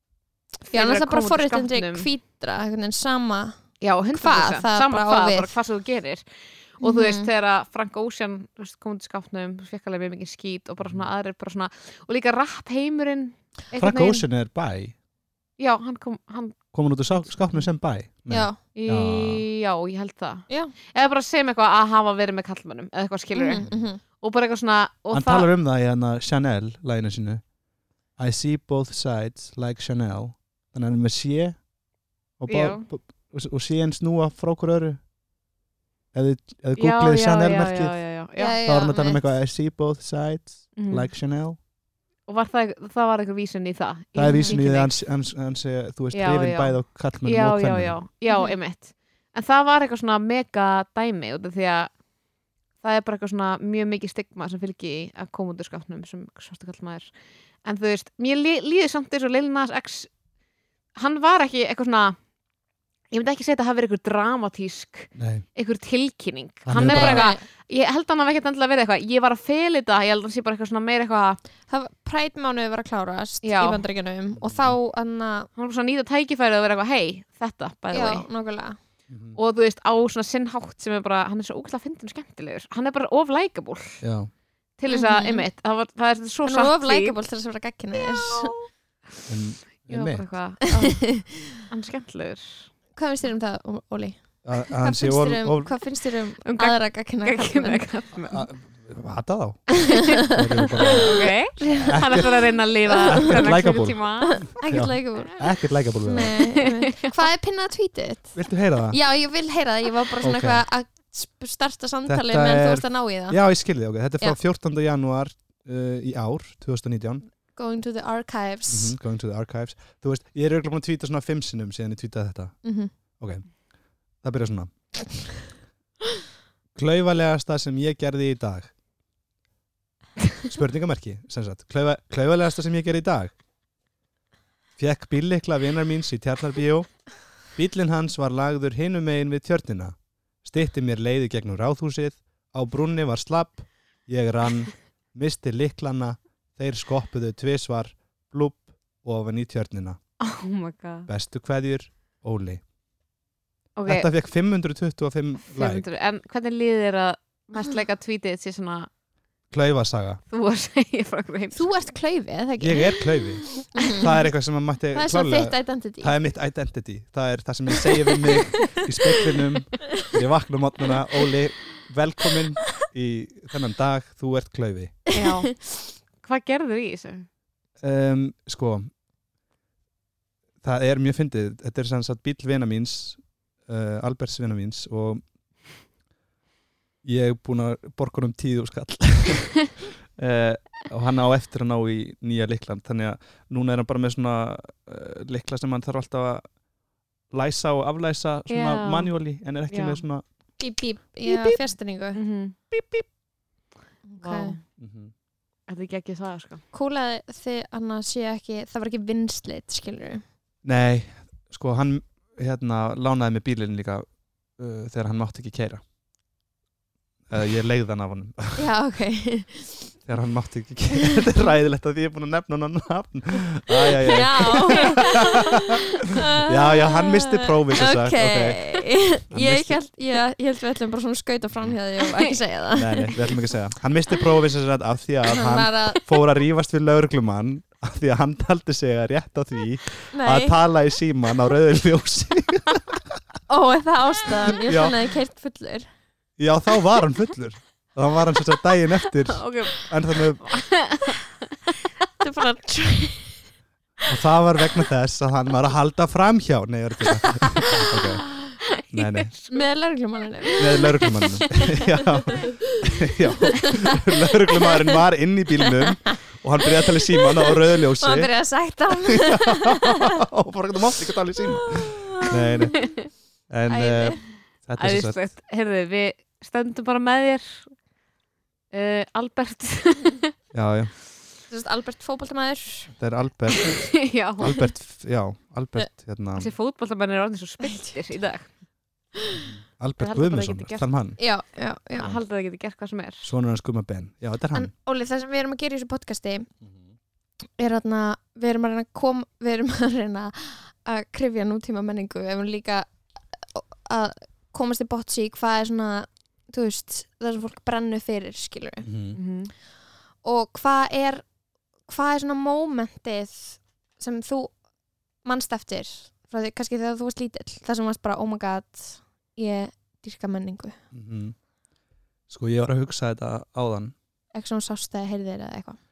fyrir Já, en það að er bara koma út úr forréttindi skápnum. hvítra, einhvern veginn sama Já, 100% Hvað, það sama bara á hvað, við. bara hvað sem þú gerir og þú veist, Mhm. þegar að Frank Ocean þú veist, kom til skápnum, fekk alveg mjög mikið skít og bara Mhm. svona aðrir, bara svona, og líka rapp heimurinn Frank Ocean er bæ Já, hann kom, hann, komin út úr sá- skápnum sem bæ Nei. Já, í, Já. já, ég held það Já. Eða bara segjum eitthvað að hafa verið með kallmönnum eða eitthvað skilur mhm, mhm. og bara eitthvað svona og hann talar um það í hana Chanel læginu sínu I see both sides like Chanel þannig að hann er með sé og, Já. bá- bá- og, og sé hann snúa frá okkur öru eða eða Já, googlaði já, um Chanel já, merkið já, já, já, Já, já. þá já, var hann að tala um mitt. eitthvað I see both sides Mhm. like Chanel og var það, það var eitthvað vísun í það það er vísin í því það að hann, hann, hann sé eh, þú veist Já, hrifin já. bæð á kallmenn já, og já, kvennum já, já, Mhm. einmitt en það var eitthvað svona mega dæmi út af því að það er bara eitthvað svona mjög mikið stigma sem fylgir í að koma út úr skápnum sem svartu kall maður en þú veist, mér lí, líður samt eins og Lil Nas X hann var ekki eitthvað svona ég myndi ekki segja að það hafi verið eitthvað dramatísk Nei, eitthvað tilkynning Hann hann, er er bara- eitthvað, ég held að hann hafi ekkert endilega verið eitthvað ég var að feli þetta, ég held að hann sé bara eitthvað svona meira eitthvað Það var prætmánuði var að klárast Já. í bandaríkjanum og þá anna, hann var svona að nýta tækifærið að vera eitthvað hei, þetta, bæði já, vei nákvæmlega Mhm. og þú veist, á svona sinnhátt sem er bara hann er svo ógætlega fyndin og skemmtilegur hann er bara of likeable já. til þess að, Mhm. einmitt, það, var, það er svo hann satt er of því. likeable til þess að vera gagkinni En, Ég var bara einmitt, eitthvað, "Ah, hann er skemmtilegur hvað finnst þér um það, Ó- Óli? að að hann Hvað sé finnst of- þér um, of- hvað finnst þér um, Um gagn- aðra gagkinna Gagnkynhneigð karlmenn. hata þá Það er bara ok, hann er bara að reyna að lifa Ekkert þennan likeable. klukkutíma. Já. ekkert likeable ekkert lækabúl við það Nei, nei. hvað er pinnað tweetið? Viltu heyra það? já, ég vil heyra það, ég var bara svona Ok. eitthvað að sp- starta samtalið Þetta meðan þú er- varst að ná í það Já, ég skilði, ok. Þetta er frá 14. janúar uh, í ár, 2019. going to the archives Mm going to the archives. Þú veist, ég er auðvitað búin að tvíta svona fimm sinnum síðan ég tvítaði þetta. Mhm. Það byrja svona. Klaufalegasta sem ég gerði í dag. Spurningamerki, sem sagt. Klaufa, klaufalegasta sem ég gerði í dag. Fjekk bíllikla vinnar míns í Tjarnarbíó. Bíllinn hans var lagður hinum megin við tjörnina. Stitti mér leiði gegnum ráðhúsið. Á brúnni var slapp. Ég rann, misti liklana. Þeir skoppuðu tvisvar, blúpp, ofan í tjörnina. Oh my god Bestu kveðjur, Óli Ok, Þetta fekk 525 like 500, en hvernig líður þér að mestleika tweetið sé svona Klaufasaga, þú að segja frá hverjum Þú ert klaufið, það ekki? Mhm. ég er klaufi Það er eitthvað sem maður mætti það er svo klárlega- þitt identity. Það er mitt identity, það er það sem ég segi við mig í speklinum, ég vakna á mótnuna, Óli, velkomin í þennan dag, þú ert klaufi. Já. Hvað gerður í þessu? Um, sko, það er mjög fyndið, þetta er sem sagt bíl vina míns, uh, Alberts vina míns og ég er búin að borga um tíð og skall uh, og hann á eftir að ná í nýja liklan, þannig að núna er hann bara með svona uh, likla sem hann þarf alltaf að læsa og aflæsa svona Já. manuáli en er ekki Já. með svona Bíp, bíp, Bíp, já, bíp. fjastningu. Mm -hmm. Okay. mm Mhm. -hmm. Þetta er ekki það sko Kúlaði þið annars sé ekki, það var ekki vinslit, skilur við. Nei, sko hann hérna lánaði með bílinn líka uh, þegar hann mátti ekki keira eða ég leiði hann af honum Já, ok. þegar hann mátti ekki keira þetta er ræðilegt að því ég er búin að nefna hann nafn Æ, já, já. já, já, hann misti prófið sem sagt, Ok, Hann ég missti- held, já, ég held við ætlum bara svona að skauta fram hjá því og ekki segja það. Nei, nei, við ætlum ekki að segja Hann misti prófið sem sagt af því að Hann hann var að, fór að rífast við lauruglumann af því að hann taldi sig að rétta því að nei, tala í síman á rauðu ljósi ó, er það ástæðan, ég Já. fann að þið keirt fullur. Já, þá var hann fullur þá var hann sem sagt daginn eftir Ok, en þannig, Þetta er bara, og það var vegna þess að hann var að halda framhjá Nei, ég er ekki það okay. Nei, nei, með lörglumanninu. með lauruglumannum Já, já Lauruglumannurinn var inn í bílnum og hann byrjaði að tala í síman á Og rauðu hann ljósi byrjaði að sætta hann. og bara þú mátt ekki að tala í síman Nei, nei En Æði. uh, þetta er sem sagt æðislegt Herðu, við stöndum bara með þér uh, Albert Já, já, Þú veist, Albert fótboltamaður. þetta er Albert Já, Albert, já, Albert hérna, þessi fótballamenn er orðin svo spiltir í dag Ég Albert held að bara Guðmundsson, geti gert- þann mann Já, já, já. að halda það getur gert hvað sem er Svonur hans Guma Ben, já, þetta er hann En Óli, það sem við erum að gera í þessu podcasti er að við erum að reyna að kom, við erum að reyna að krifja nútíma menningu við erum líka að komast í botts í hvað er svona þú veist, það sem fólk brennu fyrir skilur við, Mhm. mm og hvað er hvað er svona mómentið sem þú manst eftir frá því, kannski þegar þú varst lítill það sem varst bara, oh my god ég dýrka menningu, Mhm. Sko, ég var að hugsa þetta áðan eitthvað svona sást eða heyrðir eða eitthvað,